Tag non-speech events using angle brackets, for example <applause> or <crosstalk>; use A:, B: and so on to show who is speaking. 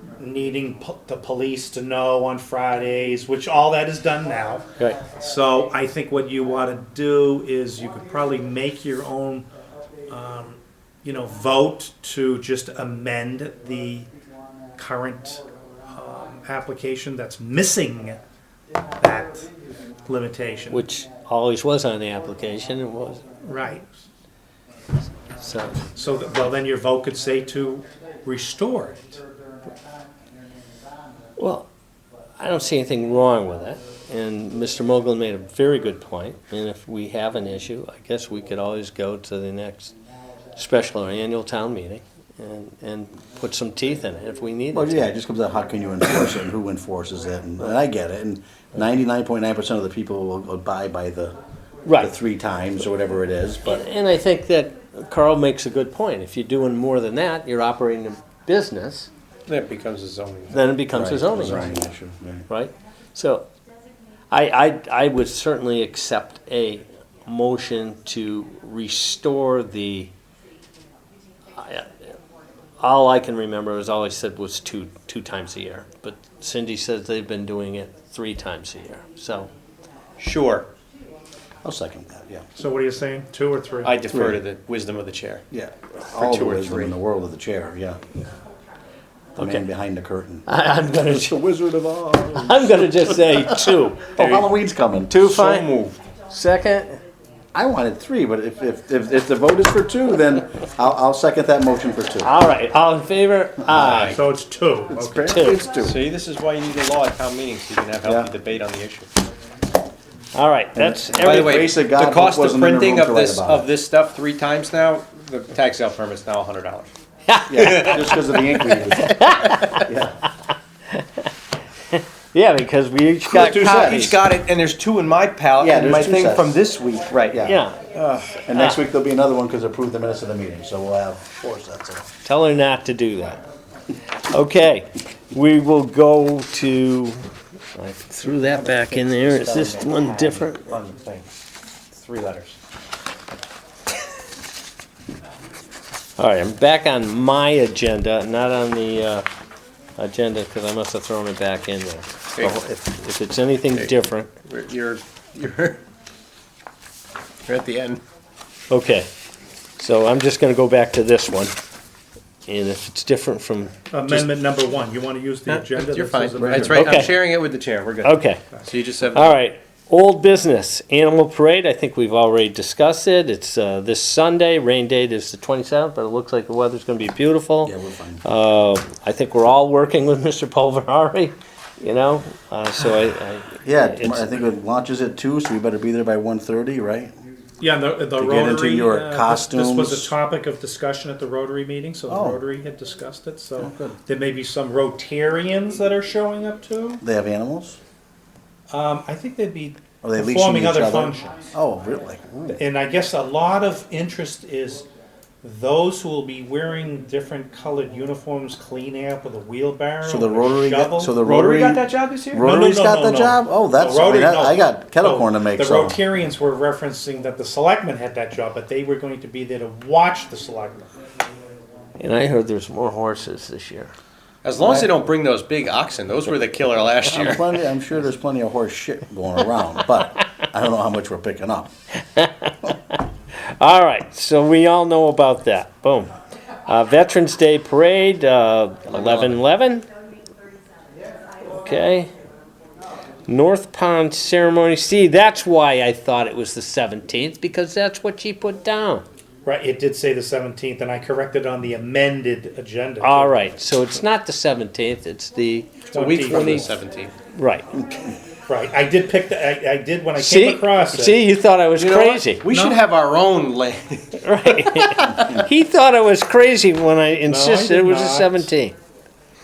A: needing po- the police to know on Fridays, which all that is done now.
B: Right.
A: So I think what you ought to do is you could probably make your own, um, you know, vote to just amend the current um, application that's missing that limitation.
B: Which always was on the application, it was,
A: right.
B: so,
A: So, th- well, then your vote could say to restore it.
B: well, I don't see anything wrong with it. And Mr. Mogul made a very good point, and if we have an issue, I guess we could always go to the next special or annual town meeting and, and put some teeth in it if we need
C: Well,
B: it.
C: yeah, it just comes out, how can you enforce it and who enforces it? And, and I get it. And ninety-nine point nine percent of the people will abide by the, the
B: Right.
C: three times or whatever it is,
B: But,
C: but
B: and I think that Carl makes a good point. If you're doing more than that, you're operating a business,
D: That becomes a zoning.
B: then it becomes a
C: Right,
B: zoning issue.
C: zoning issue. Right.
B: right? So, I, I, I would certainly accept a motion to restore the, I- all I can remember is all I said was two, two times a year, but Cindy says they've been doing it three times a year, so, sure,
C: I'll second that, yeah.
A: So what are you saying, two or three?
D: I defer to the wisdom of the chair.
C: Yeah. All
D: two
C: the
D: or
C: wisdom
D: three.
C: in the world of the chair, yeah. The
B: Okay.
C: man behind the curtain.
B: I, I'm gonna,
C: It's the Wizard of Oz.
B: <laughs>
C: Oh,
B: I'm gonna just say two.
C: Halloween's coming.
B: Oh, Two,
D: So
B: fine,
D: moved.
B: second,
C: I wanted three, but if, if, if, if the vote is for two, then I'll, I'll second that motion for two.
B: all right, all in favor? Aye.
A: So it's two,
C: It's
A: okay.
C: fair, It's two.
D: See, this is why you need a law at town meetings, so you can have
C: Yeah.
D: healthy debate on the issue.
B: All right, that's
D: By the
B: everything,
D: way,
C: grace of
D: the
C: God,
D: cost
C: Luke
D: of
C: wasn't in the
D: printing
C: room to
D: of
C: write
D: this,
C: about it.
D: of this stuff three times now, the tax sale permit's now a hundred dollars.
C: Yeah, just because of the ink we used. Yeah.
B: yeah, because we each got copies.
D: Each got it, and there's two in my palette,
C: Yeah,
D: and my
C: there's two
D: thing
C: sets.
D: from this week, right,
C: Yeah. Uh,
B: Yeah.
C: And next week there'll be another one because approved the minutes of the meeting, so we'll have four sets of.
B: Tell her not to do that. Okay, we will go to, I threw that back in there, is this one different?
D: On the thing. Three letters.
B: All right, I'm back on my agenda, not on the, uh, agenda, because I must have thrown it back in there. So
D: Okay.
B: if, if it's anything
D: Okay.
B: different,
D: You're, you're, you're at the end.
B: okay. So I'm just gonna go back to this one. And if it's different from,
A: Amendment number one, you want to use the agenda?
D: You're
A: that
D: fine,
A: says amendment?
D: that's right, I'm
B: Okay.
D: sharing it with the chair, we're good.
B: okay.
D: So you just have.
B: All right, old business, animal parade, I think we've already discussed it, it's, uh, this Sunday, rain date is the twenty-seventh, but it looks like the weather's gonna be beautiful.
C: Yeah, we're fine.
B: Uh, I think we're all working with <laughs> Mr. Pulverari, you know, uh, so I, I.
C: Yeah,
B: it's-
C: tomorrow- I think it launches at two, so we better be there by one thirty, right?
A: Yeah, and the, the
C: To get into
A: Rotary,
C: your
A: uh, this- this was
C: costumes.
A: a topic of discussion at the Rotary meeting, so the
C: Oh.
A: Rotary had discussed it, so there may be some Rotarians that are showing up too.
C: They have animals?
A: Um, I think they'd be
C: Are they leashing
A: performing
C: each
A: other
C: other?
A: functions.
C: Oh, really? Ooh.
A: And I guess a lot of interest is those who will be wearing different colored uniforms, clean up with a wheelbarrow.
C: So the
A: and a
C: Rotary got-
A: shovel.
C: so the Rotary-
A: got that job this year.
C: Rotary's got that job? Oh, that's- I mean, that- I got kettle corn to make,
A: The
C: so-
A: Rotarians were referencing that the selectmen had that job, but they were going to be there to watch the selectmen.
B: And I heard there's more horses this year.
D: As long as they don't bring those big oxen, those were the killer last
A: <laughs>
C: I'm
D: year.
C: plenty, I'm sure there's plenty of horse shit going around, but I don't know how much we're picking up.
B: All right, so we all know about that, boom. Uh, Veterans Day Parade, uh, eleven eleven. Okay. North Pond Ceremony, see, that's why I thought it was the seventeenth, because that's what she put down.
A: Right, it did say the seventeenth, and I corrected on the amended agenda.
B: All right, so it's not the seventeenth, it's the,
D: A week from the
A: 20th.
D: seventeenth.
B: right.
A: Right, I did pick the, I, I did when I
B: See,
A: came across it.
B: see, you thought I was
D: You know what?
B: crazy. <laughs>
D: We
A: No.
D: should have our own land. <laughs>
B: Right. <laughs> he thought I was crazy when I insisted
A: did
B: it was a
A: not.
B: 17.